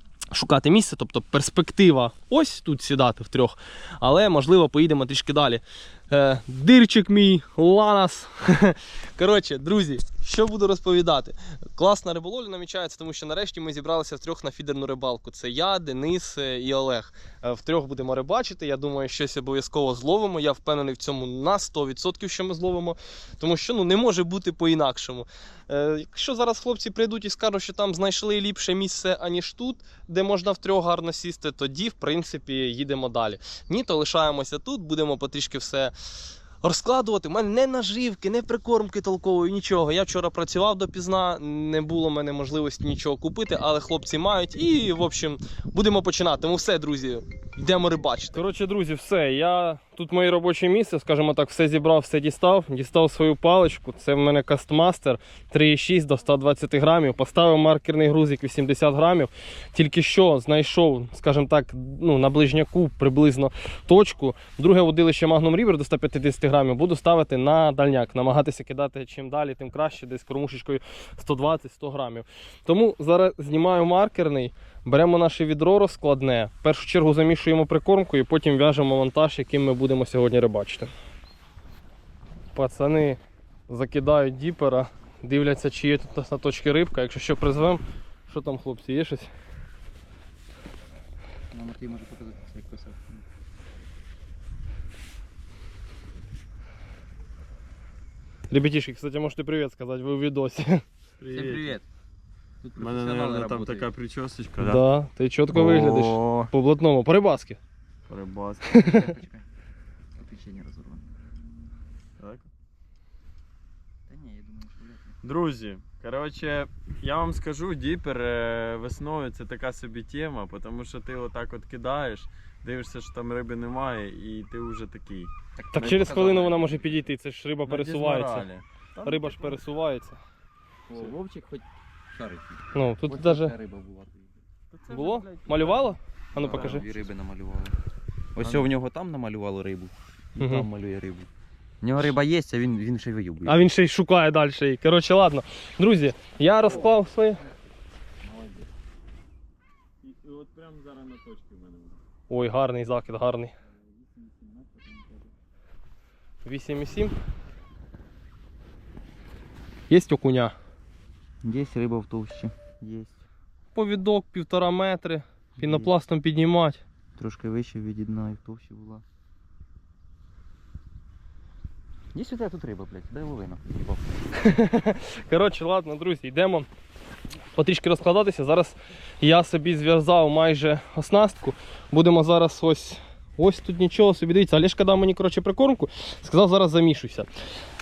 Шукати місце, тобто перспектива ось тут сідати втрьох, але можливо поїдемо трішки далі. Е, дирчик мій, Ланас. Коротше, друзі, що буду розповідати? Класна риболовля намічається, тому що нарешті ми зібралися втрьох на фідерну рибалку. Це я, Денис е, і Олег. Е, Втрьох будемо рибачити. Я думаю, щось обов'язково зловимо. Я впевнений в цьому на 100%, що ми зловимо. Тому що ну, не може бути по-інакшому. Якщо зараз хлопці прийдуть і скажуть, що там знайшли ліпше місце, аніж тут, де можна втрьох гарно сісти, тоді, в принципі, їдемо далі. Ні, то лишаємося тут, будемо потрішки все розкладувати. У мене не наживки, не прикормки толкової, нічого. Я вчора працював допізна, не було в мене можливості нічого купити, але хлопці мають. І, в общем, будемо починати. Тому все, друзі, йдемо рибачити. Коротше, друзі, все. Я тут моє робоче місце, скажімо так, все зібрав, все дістав. Дістав свою паличку. Це в мене кастмастер 3,6 до 120 грамів. Поставив маркерний грузик 80 грамів. Тільки що знайшов, скажімо так, ну, на ближняку приблизно точку. Друге водилище Magnum River до 150 грамів буду ставити на дальняк, намагатися кидати чим далі, тим краще, десь кормушечкою 120-100 грамів. Тому зараз знімаю маркерний, беремо наше відро розкладне, в першу чергу замішуємо прикормку і потім в'яжемо монтаж, яким ми будемо сьогодні рибачити. Пацани закидають діпера, дивляться, чи є тут на точці рибка. Якщо що призвемо, що там, хлопці, є щось? Нам Матвій може показати, як писав. Ребятишки, кстати, можете привіт сказати, ви у відосі. Всім привіт. Тут У мене, наверное, там така причосочка, Да, да? ти чітко виглядиш. О, По блатному, по рибацьки. рибацька. Почекай. Печення розорване. Так. Та ні, я думаю, що вряд ли. Друзі, коротше, я вам скажу, діпер е, весною це така собі тема, тому що ти отак от кидаєш, дивишся, що там риби немає, і ти вже такий. Так Ми через показали. хвилину вона може підійти, це ж риба пересувається. Риба ж типу, пересувається. О, Вовчик хоч шарить. Ну, тут Ось даже така риба була. це було? блядь, Малювало? А ну покажи. Дві риби намалювали. Ось А ну. в нього там намалювало рибу. І Мгм. там малює рибу. В нього риба є, а він, він ще й виюбує. А він ще й шукає далі. Коротше, ладно. Друзі, я розклав своє. І, і от прямо зараз на точці в мене. Ой, гарний закид, гарний. 8,7. Є окуня. Є риба в товщі. Є. Повідок півтора метри. Пінопластом піднімати. Трошки вище від дна і в товщі була. Є сюди тут риба, блядь, дай ловину. Коротше, ладно, друзі, йдемо потрішки розкладатися. Зараз я собі зв'язав майже оснастку. Будемо зараз ось. Ось тут нічого собі. Дивіться, Олешка дав мені коротше, прикормку. Сказав, зараз замішуйся.